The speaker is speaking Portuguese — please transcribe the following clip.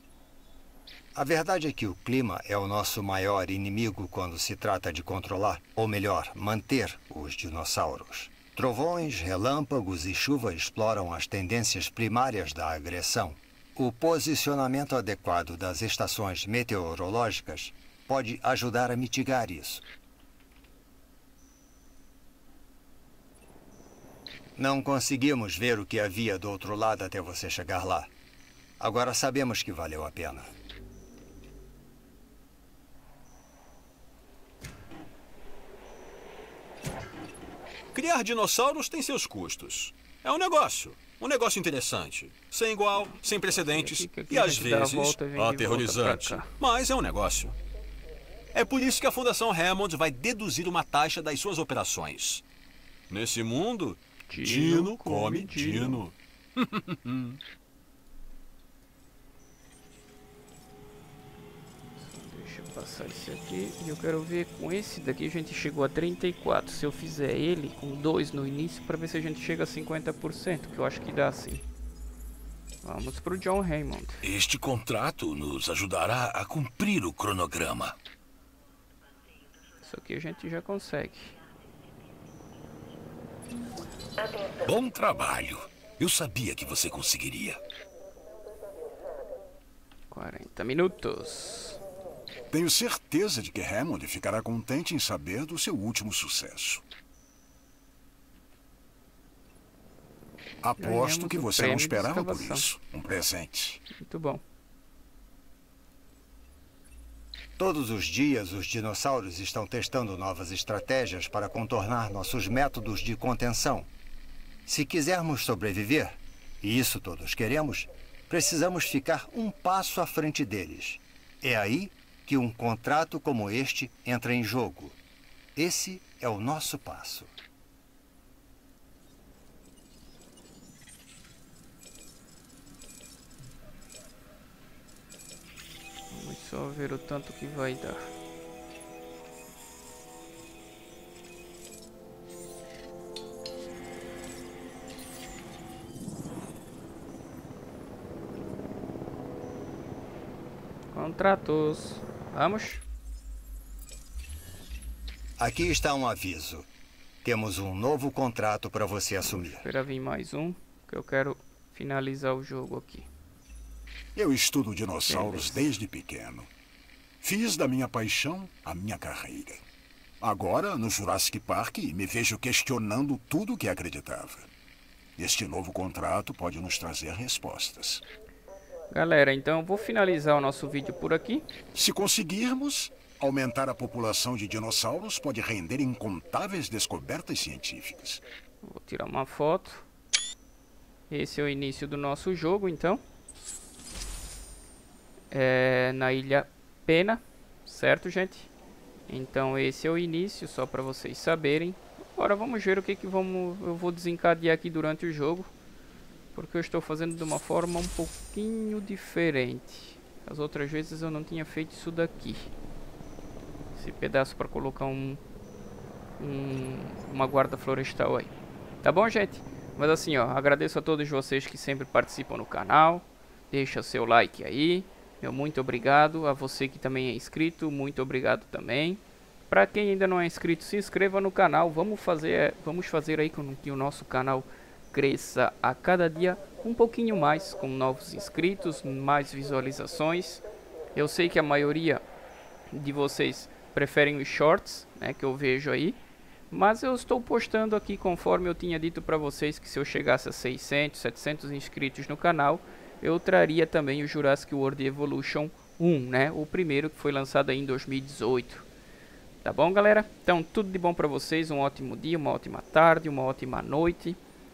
A verdade é que o clima é o nosso maior inimigo quando se trata de controlar, ou melhor, manter os dinossauros. Trovões, relâmpagos e chuva exploram as tendências primárias da agressão. O posicionamento adequado das estações meteorológicas pode ajudar a mitigar isso. Não conseguimos ver o que havia do outro lado até você chegar lá. Agora sabemos que valeu a pena. Criar dinossauros tem seus custos. É um negócio. Um negócio interessante. Sem igual, sem precedentes e, às vezes aterrorizante. Mas é um negócio. É por isso que a Fundação Hammond vai deduzir uma taxa das suas operações. Nesse mundo, Dino, Dino come Dino. Dino. passar esse aqui e eu quero ver com esse daqui a gente chegou a 34 se eu fizer ele com dois no início para ver se a gente chega a 50% que eu acho que dá sim. Vamos pro John Raymond. Este contrato nos ajudará a cumprir o cronograma. Isso aqui a gente já consegue. Bom trabalho. Eu sabia que você conseguiria. 40 minutos tenho certeza de que Hammond ficará contente em saber do seu último sucesso. Aposto que você não esperava por isso. Um presente. Muito bom. Todos os dias, os dinossauros estão testando novas estratégias para contornar nossos métodos de contenção. Se quisermos sobreviver, e isso todos queremos, precisamos ficar um passo à frente deles. É aí que um contrato como este entra em jogo. Esse é o nosso passo. Vamos só ver o tanto que vai dar. Contratos. Vamos. Aqui está um aviso. Temos um novo contrato para você assumir. Espera vir mais um, que eu quero finalizar o jogo aqui. Eu estudo dinossauros Beleza. desde pequeno. Fiz da minha paixão a minha carreira. Agora, no Jurassic Park, me vejo questionando tudo o que acreditava. Este novo contrato pode nos trazer respostas. Galera, então vou finalizar o nosso vídeo por aqui. Se conseguirmos, aumentar a população de dinossauros pode render incontáveis descobertas científicas. Vou tirar uma foto. Esse é o início do nosso jogo, então. É na Ilha Pena, certo, gente? Então esse é o início, só para vocês saberem. Agora vamos ver o que, que vamos, eu vou desencadear aqui durante o jogo porque eu estou fazendo de uma forma um pouquinho diferente. As outras vezes eu não tinha feito isso daqui. Esse pedaço para colocar um, um, uma guarda florestal aí. Tá bom, gente? Mas assim, ó, agradeço a todos vocês que sempre participam no canal. Deixa seu like aí. Meu muito obrigado. A você que também é inscrito, muito obrigado também. Para quem ainda não é inscrito, se inscreva no canal. Vamos fazer, vamos fazer aí com que o nosso canal cresça a cada dia um pouquinho mais, com novos inscritos, mais visualizações. Eu sei que a maioria de vocês preferem os shorts, né, que eu vejo aí, mas eu estou postando aqui conforme eu tinha dito para vocês que se eu chegasse a 600, 700 inscritos no canal, eu traria também o Jurassic World Evolution 1, né, o primeiro que foi lançado em 2018. Tá bom, galera? Então, tudo de bom para vocês, um ótimo dia, uma ótima tarde, uma ótima noite.